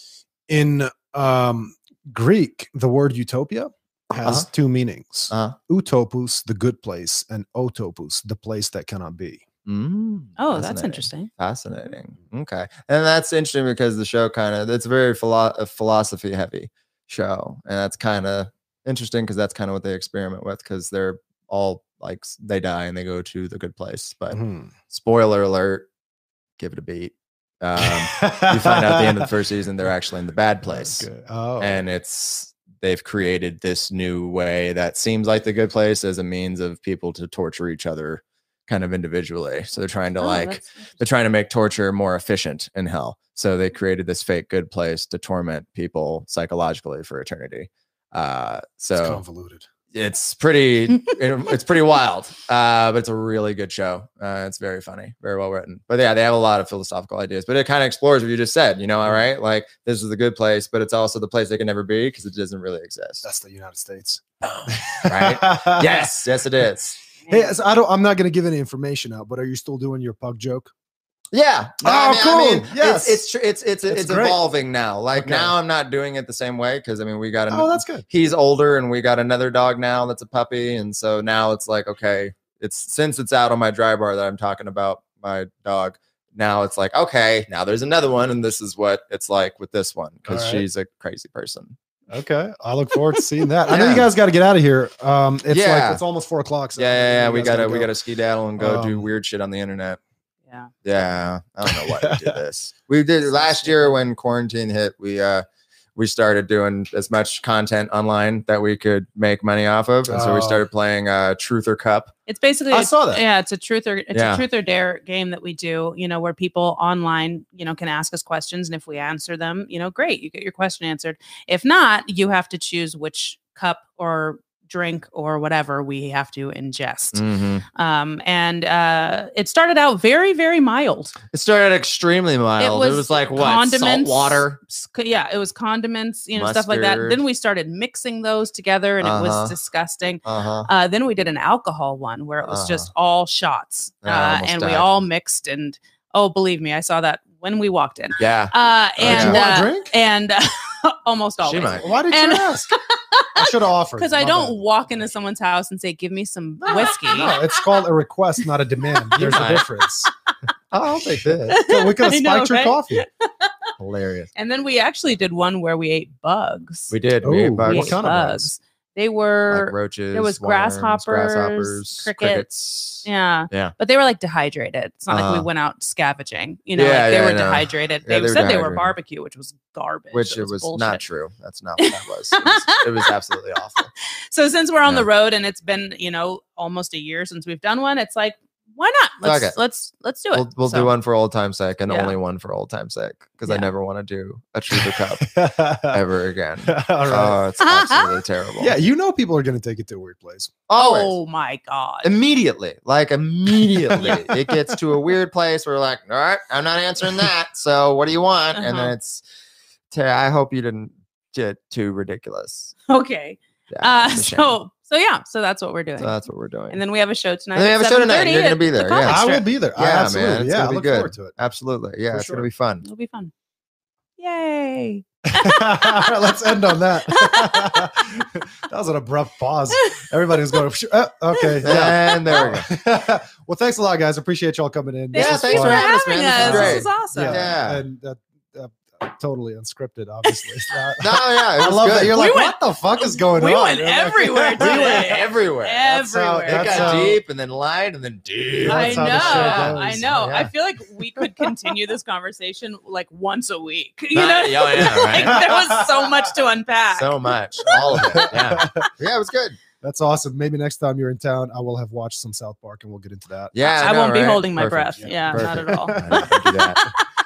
In um, Greek, the word utopia has Uh-huh. two meanings: Uh-huh. utopus, the good place, and otopus, the place that cannot be. Mm, Oh, that's fascinating. interesting. Fascinating. Okay, and that's interesting because the show kind of it's a very philo- a philosophy heavy show, and that's kind of interesting because that's kind of what they experiment with because they're all like s- they die and they go to the good place. But Mm-hmm. Mhm. spoiler alert, give it a beat. Um, you find out at the end of the first season they're actually in the bad place Okay. Oh, and it's they've created this new way that seems like the good place as a means of people to torture each other kind of individually so they're trying to Oh, like that's they're trying to make torture more efficient in hell so they created this fake good place to torment people psychologically for eternity uh it's so convoluted. it's pretty it- it's pretty wild uh but it's a really good show uh it's very funny very well written but yeah they have a lot of philosophical ideas but it kind of explores what you just said you know all right like this is the good place but it's also the place they can never be because it doesn't really exist That's the United States, right yes yes it is Hey, interesting. so I don't. I'm not going to give any information out, but are you still doing your pug joke? yeah Oh, cool. yes Yes. it's tr- it's it's it's, That's it's great. evolving now like Okay. now i'm not doing it the same way because i mean we got an, Oh, that's good. he's older and we got another dog now that's a puppy and so now it's like okay it's since it's out on my dry bar that i'm talking about my dog now it's like okay now there's another one and this is what it's like with this one because Alright. she's a crazy person Okay, I look forward to seeing that. I know you Yeah. guys got to get out of here. Um, it's Yeah. like it's almost four o'clock. So yeah I yeah, yeah think we you guys gotta we go. gotta skedaddle and go do Um, weird shit on the internet Yeah. Yeah, I don't know why we did this. We did last year when quarantine hit. We uh we started doing as much content online that we could make money off of, and so Oh. we started playing uh Truth or Cup. It's basically I a- saw that. Yeah, it's a truth or it's Yeah. a truth or dare game that we do, you know, where people online, you know, can ask us questions and if we answer them, you know, great, you get your question answered. If not, you have to choose which cup or drink or whatever we have to ingest. Mm. Mm-hmm. Um and uh it started out very very mild. It started extremely mild. It was, like what salt condiments, water. s- c- Yeah, it was condiments, you know, stuff like that. Mustard. Then we started mixing those together and it Uh-huh. was disgusting. Uh Uh-huh. huh. Uh, then we did an alcohol one where it was just all shots, Yeah, Uh-huh. I uh, almost and died. we all mixed. And oh, believe me, I saw that when we walked in. Yeah. Uh, Oh, yeah. and Did you want a uh, drink? and almost She always might. Why did And- you ask? I should have offered because I My don't bad. walk into someone's house and say, "Give me some whiskey." No, it's called a request, not a demand. There's a might. difference. I'll take this. So we could have I spiked know, your right? coffee. Hilarious. And then we actually did one where we ate bugs. We did. we Ooh, ate what bugs, We What ate kind of bugs? They like were roaches. was worms, grasshoppers, grasshoppers, crickets. yeah. Yeah. But they were like dehydrated. It's not like Uh-huh. we went out scavenging. You know, Yeah, like they yeah, I were know. dehydrated. Yeah, They, they were said they were dehydrated. barbecue, which was garbage. Which it was not bullshit. true. That's not what that was. It was, it was absolutely awful. So since we're on Yeah. the road and it's been, you know, almost a year since we've done one, it's like, why not? Let's Fuck it. let's let's do it. We'll, we'll So, do one for old time's sake and Yeah. only one for old time's sake because I Yeah. never want to do a truth or cup All ever again. right. Oh, it's absolutely terrible. yeah, you know people are going to take it to a weird place. Always. Oh my god. Immediately. Like immediately. it gets to a weird place where like, all right, I'm not answering that. So what do you want? And then Uh-huh. it's, ter- I hope you didn't get too ridiculous. Okay. Yeah, Uh it's a shame. so so yeah, so that's what we're doing. So that's what we're doing. and then we have a show tonight. then we at have a show tonight, and 7:30 you're gonna at be the there, yeah. comic I will strip. be there. I Yeah, man, absolutely. it's yeah, gonna I be look good. forward to it. Absolutely. Yeah, For it's sure. gonna be fun. It'll be fun. Yay. All right, let's end on that. that was an abrupt pause. Everybody was going, "Phew, uh, okay. Yeah. And there we go. well, thanks a lot, guys. Appreciate y'all coming in. Yeah, was thanks fun. for having us, having man. us. This is This is great. awesome. Yeah. And uh, uh, totally unscripted, obviously. No, yeah, it I was love good. that. You're We like, went- what the fuck is going we on? went You're like- everywhere we went today. everywhere. That's how- Everywhere. It got That's how- deep and then light and then deep. I That's know. how the show I goes. know. I Yeah. feel like we could continue this conversation like once a week. You Nah, know, yeah, oh, yeah, like right. there was so much to unpack. So much. All of it. Yeah. Yeah, it was good. That's awesome. Maybe next time you're in town, I will have watched some South Park and we'll get into that. Yeah. I know, won't be right? holding my Perfect. breath. Yeah, not Perfect. at all. I know, I can do that.